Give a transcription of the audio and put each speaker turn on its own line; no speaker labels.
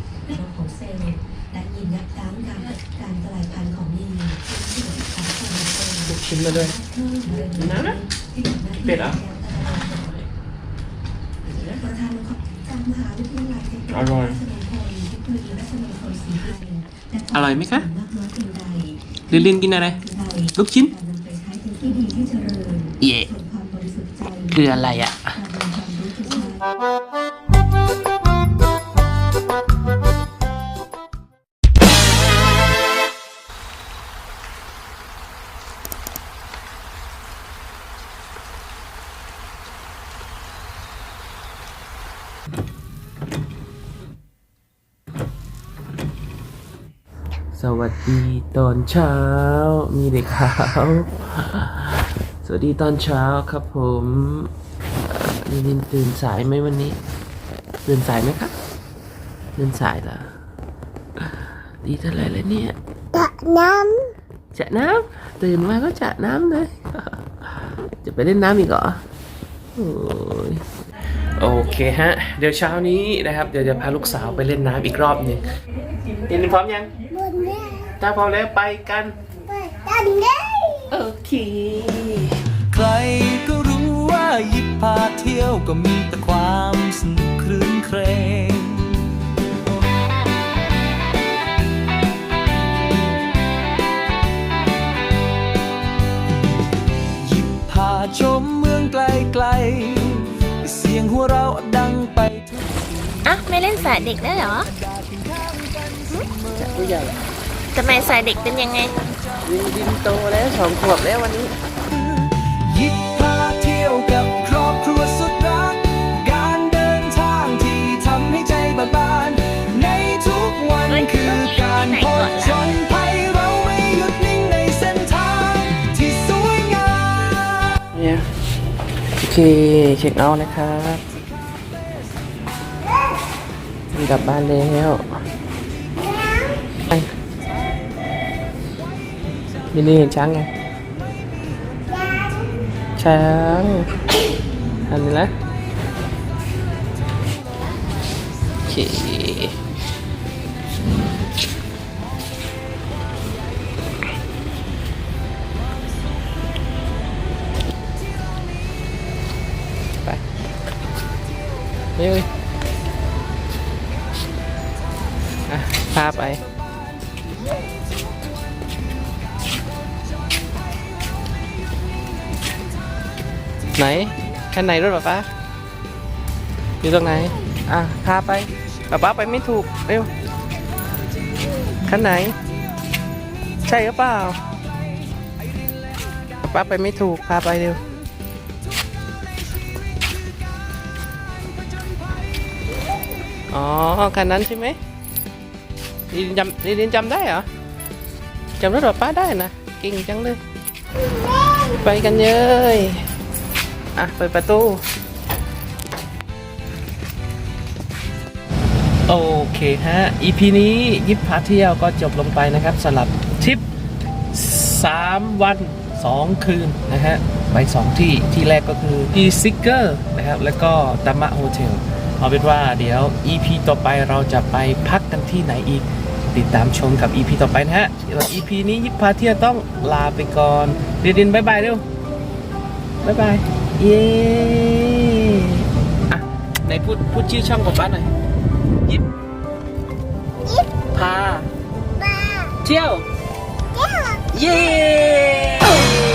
ระบบของเซลล์ และยินยับยั้งการการกลายพันธุ์ของยีนที่เกิดจากการเซลล์
ลูกชิ้นมาด้วยนะเป็ดเหรอ
ประธานจากมหาวิทยาลัยเทคโนโลยี
อร่อย
ราชมงคลเทคโนโลยีราชมงคลศรีไทยและ
อร่อยไหมคะ
มากน้อยเพียงใด
ลินลินกินอะไร
ใด
ลูกชิ้น
การนำไปใช้เป็นที่ดีที่เจริญ
เย่
ส่วนความบริสุทธิ์ใจ
คืออะไรอะ
วั
สดีตอนเช้า มีเด็กขาว สวัสดีตอนเช้าครับผมเอ่อนินตื่นสายไหมวันนี้ ตื่นสายไหมครับ ตื่นสายเหรอ ดีเท่าไหร่แล้วเนี่ย
ตะน้
จะน้ำตื่นมาก็จะน้ำเลย จะไปเล่นน้ำอีกเหรอโอ้ยโอเคฮะ เดี๋ยวเช้านี้นะครับ เดี๋ยวจะพาลูกสาวไปเล่นน้ำอีกรอบหนึ่งนินพร้อมยังำ
บนแม่
ถ้าพร้อมแล้วไปกัน
ไปกันเลย
โอเค
ใครก็รู้ว่ายิบพาเที่ยวก็มีแต่ความสนุกครื้นเครงหยิบพาชมเมืองไกลๆ เสียงหัวเราะดังไปทุก
อะ ไม่เล่นสายเด็กได้เหรอ
ผู้ใหญ่
ทำไมสายเด็กเป็นยังไง
ดินดินโตแล้วสองขวบแล้ววันนี้
หยิบพาเที่ยวกับครอบครัวสุดรัก การเดินทางที่ทำให้ใจเบิกบาน ในทุกวัน
เฮ้ย
คือการพบชนภัยเราไม่หยุดนิ่งในเส้นทางที่สวยงาม
เนี่ยโอเคเช็คเอาท์นะครับกลับบ้านแล้ว มินนี่เห็นช้างไงช้า ไปเฮ้าไปไหนรถป๊าป๊าอยู่ตรงไหน อะพาไปป๊าป๊าไปไม่ถูกเร็วคันไหน ใช่หรือเปล่าป๊าป๊าไปไม่ถูกพาไปเร็วอ๋อคันนั้นใช่ไหมดินจำดินจำได้เหรอจำรถป๊าป๊าได้นะเก่งจังเลย ไปกันเลย อะ เปิดประตู โอเคฮะ EP นี้ยิบพาเที่ยวก็จบลงไปนะครับสำหรับทริป 3 วัน 2 คืนนะฮะ ไป 2 ที่ที่แรกก็คือที่ซิกเกอร์นะครับ แล้วก็ตามะโฮเทลเอาเป็นว่าเดี๋ยว EP ต่อไปเราจะไปพักกันที่ไหนอีก ติดตามชมกับ EP ต่อไปนะฮะสำหรับ EP นี้ยิบพาเที่ยวต้องลาไปก่อนเดียดินบายบายเร็วบายบาย เย้อะไหนพูดพูดชื่อช่องของบ้านหน่อย ยิบยิบพา เที่ยว เย้